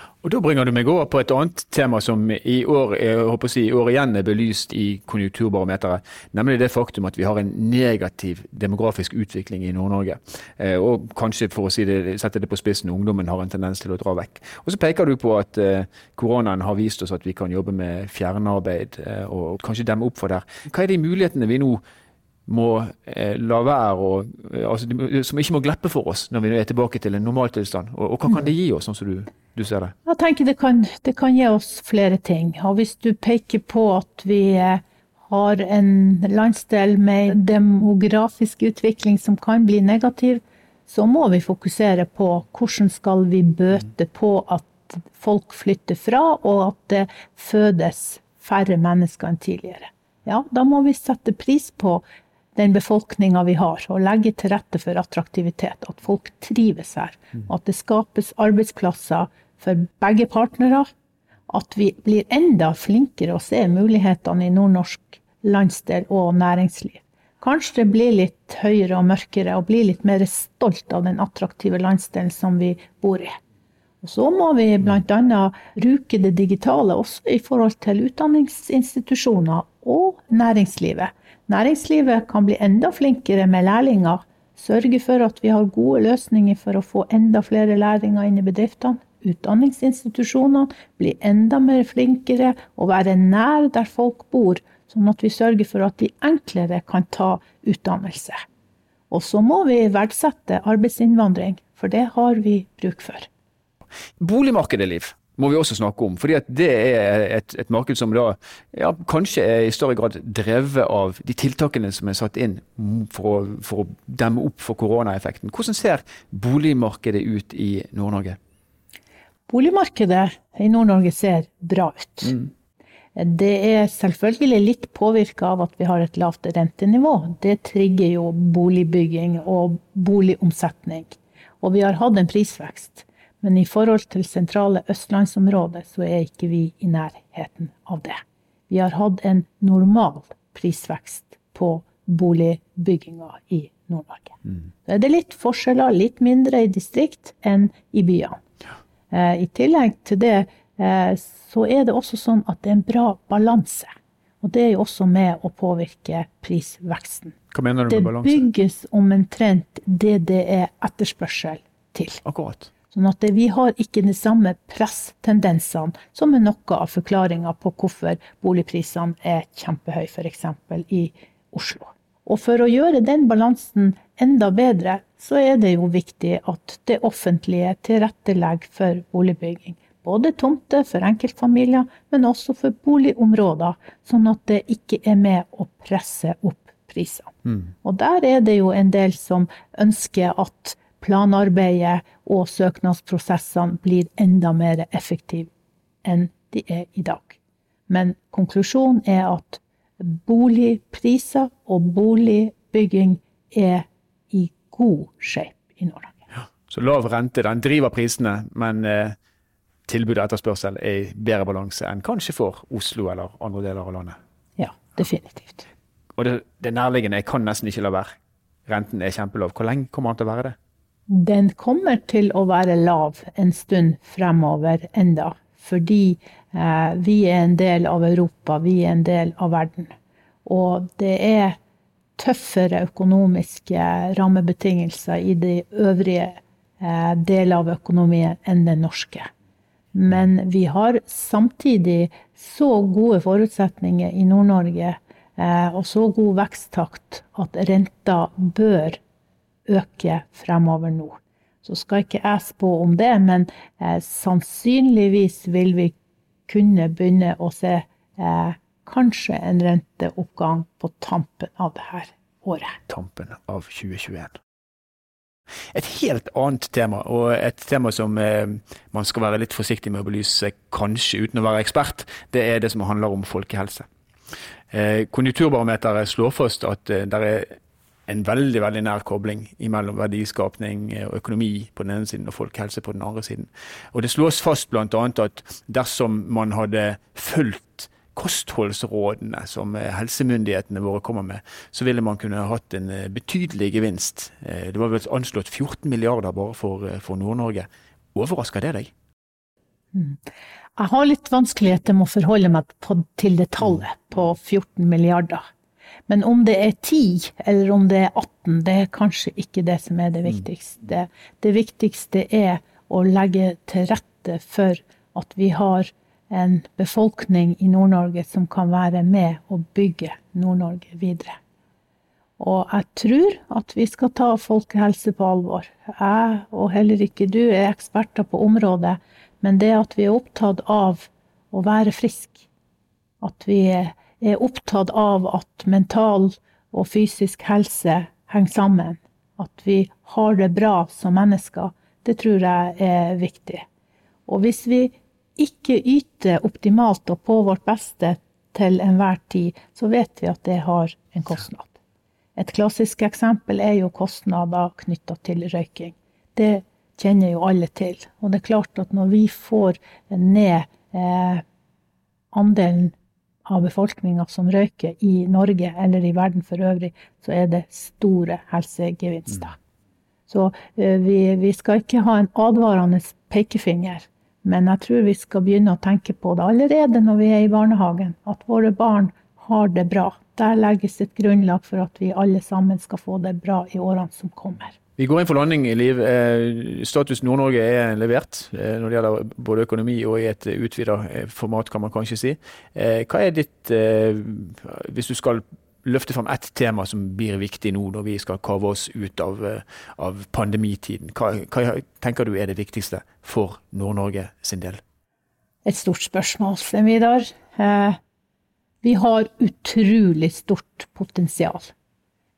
Og Da bringer du meg over på et annet tema som i år, si, år igjen er belyst i konjunkturbarometeret, nemlig det faktum at vi har en negativ demografisk utvikling i Nord-Norge. Eh, og kanskje, for å si det, sette det på spissen, ungdommen har en tendens til å dra vekk. Og Så peker du på at eh, koronaen har vist oss at vi kan jobbe med fjernarbeid eh, og kanskje demme opp for der. Hva er de mulighetene vi nå må la være, og, altså, som ikke må glippe for oss når vi er tilbake til en normaltilstand? Og, og hva kan det gi oss, sånn som du du ser det? Jeg tenker det kan, det kan gi oss flere ting. Og hvis du peker på at vi eh, har en landsdel med demografisk utvikling som kan bli negativ, så må vi fokusere på hvordan skal vi bøte på at folk flytter fra, og at det fødes færre mennesker enn tidligere. Ja, da må vi sette pris på den befolkninga vi har, og legge til rette for attraktivitet. At folk trives her. Og At det skapes arbeidsplasser for begge partnere. At vi blir enda flinkere å se mulighetene i nordnorsk landsdel og næringsliv. Kanskje det blir litt høyere og mørkere, og blir litt mer stolt av den attraktive landsdelen som vi bor i. Og så må vi bl.a. bruke det digitale også i forhold til utdanningsinstitusjoner og næringslivet. Næringslivet kan bli enda flinkere med lærlinger. Sørge for at vi har gode løsninger for å få enda flere lærlinger inn i bedriftene utdanningsinstitusjonene blir enda mer flinkere og være nær der folk bor, sånn at vi sørger for at de enklere kan ta utdannelse. Og så må vi verdsette arbeidsinnvandring, for det har vi bruk for. Boligmarkedet, Liv, må vi også snakke om. fordi Det er et, et marked som da ja, kanskje er i større grad drevet av de tiltakene som er satt inn for å, for å demme opp for koronaeffekten. Hvordan ser boligmarkedet ut i Nord-Norge? Boligmarkedet i Nord-Norge ser bra ut. Mm. Det er selvfølgelig litt påvirka av at vi har et lavt rentenivå. Det trigger jo boligbygging og boligomsetning. Og vi har hatt en prisvekst. Men i forhold til sentrale østlandsområdet, så er ikke vi i nærheten av det. Vi har hatt en normal prisvekst på boligbygginga i Nord-Norge. Mm. Så er det litt forskjeller, litt mindre i distrikt enn i byene. Eh, I tillegg til det eh, så er det også sånn at det er en bra balanse. Og det er jo også med å påvirke prisveksten. Hva mener du med balanse? Det bygges omtrent det det er etterspørsel til. Akkurat. Sånn at vi har ikke de samme presstendensene som er noe av forklaringa på hvorfor boligprisene er kjempehøye, f.eks. i Oslo. Og for å gjøre den balansen enda bedre, så er det jo viktig at det offentlige tilrettelegger for boligbygging. Både tomter for enkeltfamilier, men også for boligområder, sånn at det ikke er med å presse opp prisene. Mm. Og der er det jo en del som ønsker at planarbeidet og søknadsprosessene blir enda mer effektive enn de er i dag. Men konklusjonen er at boligpriser og boligbygging er i god shape i Nord-Norge. Ja, så lav rente den driver prisene, men eh, tilbud og etterspørsel er i bedre balanse enn kanskje for Oslo eller andre deler av landet. Ja, definitivt. Og det, det nærliggende, jeg kan nesten ikke la være. Renten er kjempelav. Hvor lenge kommer den til å være det? Den kommer til å være lav en stund fremover enda, fordi eh, vi er en del av Europa, vi er en del av verden. Og det er tøffere økonomiske rammebetingelser i de øvrige eh, deler av økonomien enn den norske. Men vi har samtidig så gode forutsetninger i Nord-Norge eh, og så god veksttakt at renta bør øke fremover nå. Så skal ikke jeg spå om det, men eh, sannsynligvis vil vi kunne begynne å se eh, kanskje en renteoppgang på tampen av dette året. Tampen av 2021. Et helt annet tema, og et tema som eh, man skal være litt forsiktig med å belyse, kanskje uten å være ekspert, det er det som handler om folkehelse. Eh, konjunkturbarometeret slår fast at eh, det er en veldig veldig nær kobling mellom verdiskapning og økonomi på den ene siden og folkehelse på den andre siden. Og Det slås fast bl.a. at dersom man hadde fulgt kostholdsrådene som eh, helsemyndighetene våre kommer med, så ville man kunne hatt en eh, betydelig gevinst. Eh, det var vel anslått 14 milliarder bare for, for Nord-Norge. Overrasker det deg? Mm. Jeg har litt vanskeligheter med å forholde meg på, til det tallet på 14 milliarder. Men om det er 10 eller om det er 18, det er kanskje ikke det som er det mm. viktigste. Det viktigste er å legge til rette for at vi har en befolkning i Nord-Norge som kan være med og bygge Nord-Norge videre. Og jeg tror at vi skal ta folkehelse på alvor. Jeg, og heller ikke du, er eksperter på området, men det at vi er opptatt av å være frisk, at vi er opptatt av at mental og fysisk helse henger sammen, at vi har det bra som mennesker, det tror jeg er viktig. Og hvis vi ikke yter optimalt og på vårt beste til enhver tid, så vet vi at det har en kostnad. Et klassisk eksempel er jo kostnader knytta til røyking. Det kjenner jo alle til. Og det er klart at når vi får ned eh, andelen av befolkninga som røyker i Norge eller i verden for øvrig, så er det store helsegevinster. Mm. Så eh, vi, vi skal ikke ha en advarende pekefinger men jeg tror vi skal begynne å tenke på det allerede når vi er i barnehagen. At våre barn har det bra. Der legges et grunnlag for at vi alle sammen skal få det bra i årene som kommer. Vi går inn for landing i Liv. Eh, status Nord-Norge er levert eh, når det gjelder både økonomi og i et eh, format, kan man kanskje si. Hva er ditt, hvis du skal løfte fram ett tema som blir viktig nå når vi skal kave oss ut av, av pandemitiden. Hva, hva, tenker du er det viktigste for Nord-Norge sin del? Et stort spørsmål, Vidar. Vi har utrolig stort potensial.